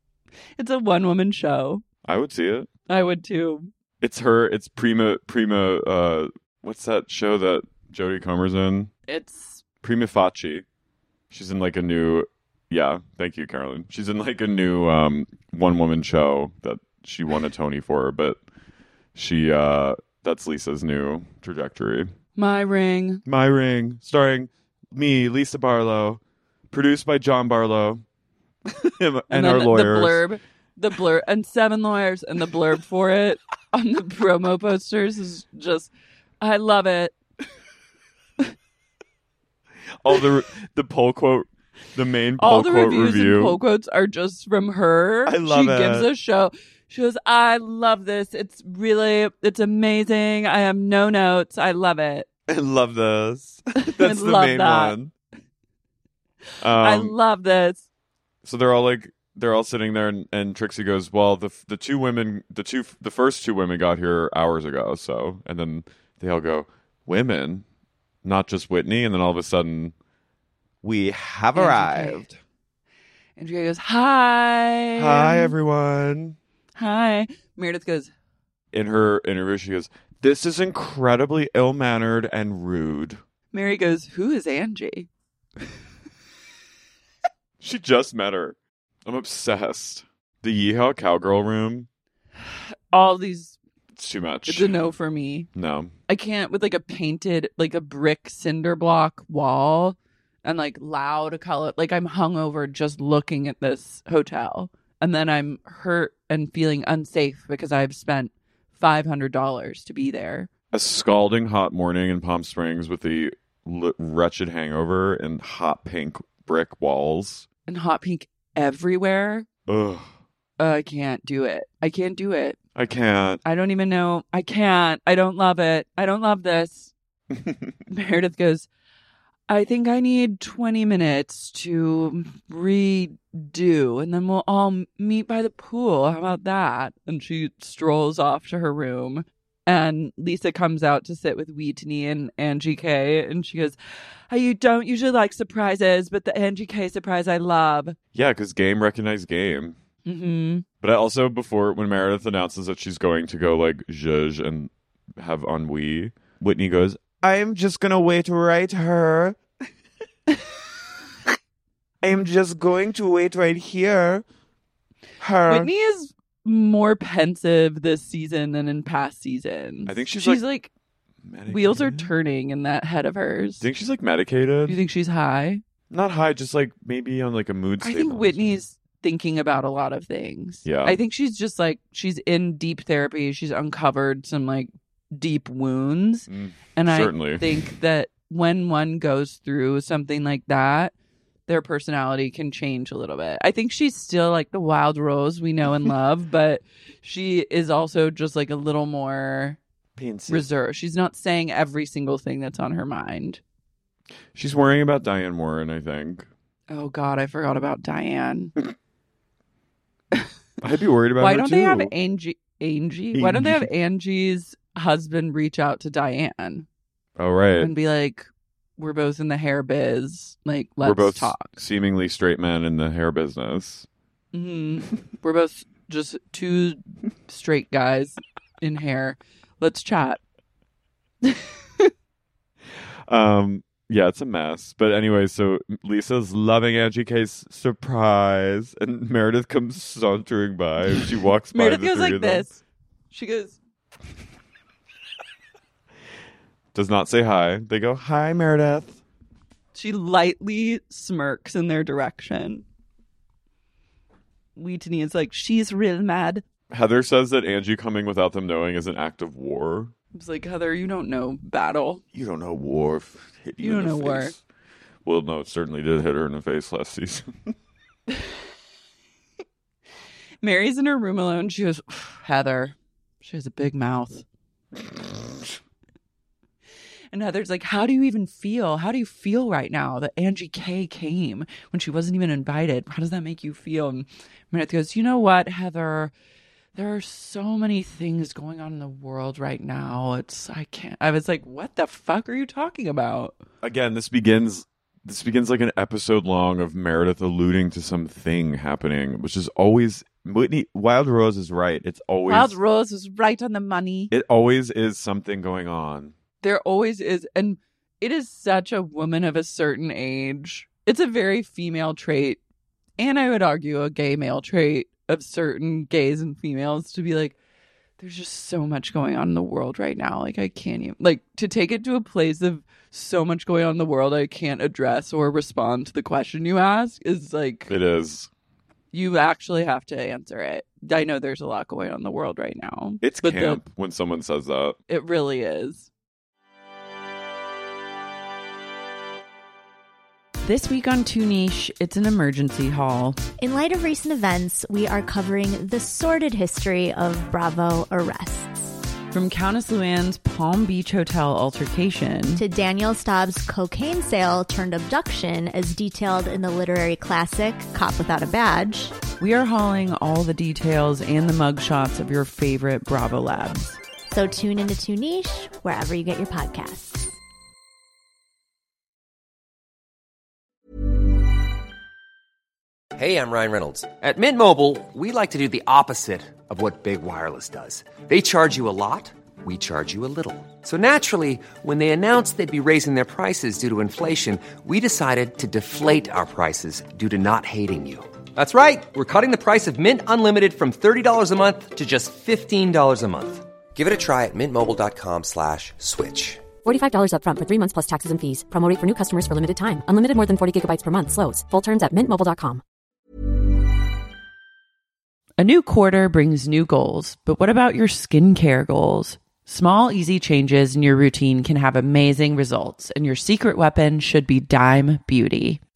It's a one-woman show. I would see it. I would too. It's her. It's Prima. Prima. Uh, what's that show that Jodie Comer's in? It's Prima Facie. She's in like a new. Yeah, thank you, Carolyn. She's in like a new um, one woman show that she won a Tony for, but she uh, that's Lisa's new trajectory. my ring. My Ring, starring me, Lisa Barlow, produced by John Barlow and, our then lawyers. The blurb, the blurb, and seven lawyers, and the blurb for it on the promo posters is just, I love it. All the the poll quote, the main poll All the quote reviews review. and poll quotes are just from her. I love she gives it. a show. She goes, I love this. It's really, it's amazing. I have no notes. I love it. I love this. I That's the love main that. one. I Um, love this. so they're all like they're all sitting there, and, and Trixie goes, "Well, the the two women, the two the first two women got here hours ago, so." And then they all go, "Women, not just Whitney." And then all of a sudden, We have Andrew Tate. arrived. And she goes, Hi. "Hi, everyone." Hi. Meredith goes, in her interview, she goes, This is incredibly ill mannered and rude. Mary goes, Who is Angie? She just met her. I'm obsessed. The Yeehaw Cowgirl room, All these, it's too much. it's a no for me. no. I can't with like a painted like a brick cinder block wall and like loud color like I'm hungover just looking at this hotel and then I'm hurt and feeling unsafe because I've spent five hundred dollars to be there. A scalding hot morning in Palm Springs with the l- wretched hangover and hot pink brick walls. And hot pink everywhere. Ugh. Uh, I can't do it. I can't do it. I can't. I don't even know. I can't. I don't love it. I don't love this. Meredith goes, I think I need 20 minutes to redo, and then we'll all meet by the pool. How about that? And she strolls off to her room. and Lisa comes out to sit with Wheatney and Angie K, and she goes, "Oh, "You don't usually like surprises, but the Angie K surprise I love." Yeah, because game recognized game. Mm-hmm. But I also before when Meredith announces that she's going to go like zhuzh and have ennui, Whitney goes, "I'm just gonna wait right here. I'm just going to wait right here. Her." Whitney is more pensive this season than in past seasons. I think she's, she's like, Medicated? wheels are Do turning in that head of hers. you think she's like medicated? you think she's high? Not high, just like maybe on like a mood. I think stabilizer. Whitney's thinking about a lot of things. Yeah. I think she's just like she's in deep therapy. She's uncovered some like deep wounds. Mm, And I certainly. think that when one goes through something like that, their personality can change a little bit. I think she's still like the wild rose we know and love, but she is also just like a little more reserved. She's not saying every single thing that's on her mind. She's worrying about Diane Warren. I think Oh God, I forgot about Diane. I'd be worried about. Why her don't they have too. Angie? Angie? Why don't they have Angie's husband reach out to Diane Oh right, and be like, "We're both in the hair biz. Like, let's we're both talk. seemingly straight men in the hair business. Mhm. we're both just two straight guys in hair. Let's chat." Um, yeah, it's a mess. But anyway, so Lisa's loving Angie K's surprise, and Meredith comes sauntering by. and She walks by. Meredith the goes three like of them. this. She goes, Does not say hi. They go hi, Meredith. she lightly smirks in their direction. Wheatney is like, she's real mad. Heather says that Angie coming without them knowing is an act of war. I was like, Heather, you don't know battle. You don't know war. Hit You don't in the know war. face. Well, no, it certainly did hit her in the face last season. Mary's in her room alone. She goes, Heather, she has a big mouth. and Heather's like, How do you even feel? How do you feel right now that Angie K came when she wasn't even invited? How does that make you feel? And Meredith goes, You know what, Heather? There are so many things going on in the world right now. It's, I can't, I was like, What the fuck are you talking about? Again, this begins. This begins like an episode long of Meredith alluding to something happening, which is always Whitney Wild Rose is right. It's always Wild Rose was right on the money. It always is something going on. There always is. And it is such a woman of a certain age. It's a very female trait. And I would argue a gay male trait of certain gays and females to be like, there's just so much going on in the world right now. Like, I can't even, like, to take it to a place of so much going on in the world, I can't address or respond to the question you ask is like, It is. you actually have to answer it. I know there's a lot going on in the world right now. It's but the- camp when someone says that. it really is. This week on Two Niche, it's an emergency haul. In light of recent events, we are covering the sordid history of Bravo arrests From Countess Luann's Palm Beach Hotel altercation, to Daniel Staub's cocaine sale turned abduction, as detailed in the literary classic Cop Without a Badge. we are hauling all the details and the mugshots of your favorite Bravo Labs. So tune into Two Niche wherever you get your podcasts. Hey, I'm Ryan Reynolds. At Mint Mobile, we like to do the opposite of what Big Wireless does. They charge you a lot, we charge you a little. So naturally, when they announced they'd be raising their prices due to inflation, we decided to deflate our prices due to not hating you. That's right. We're cutting the price of Mint Unlimited from $30 a month to just $15 a month. Give it a try at mintmobile.com slash switch. $45 upfront for three months plus taxes and fees. Promo rate for new customers for limited time. Unlimited more than 40 gigabytes per month. Slows. Full terms at mintmobile.com. A new quarter brings new goals, but what about your skincare goals? Small, easy changes in your routine can have amazing results, and your secret weapon should be Dime Beauty.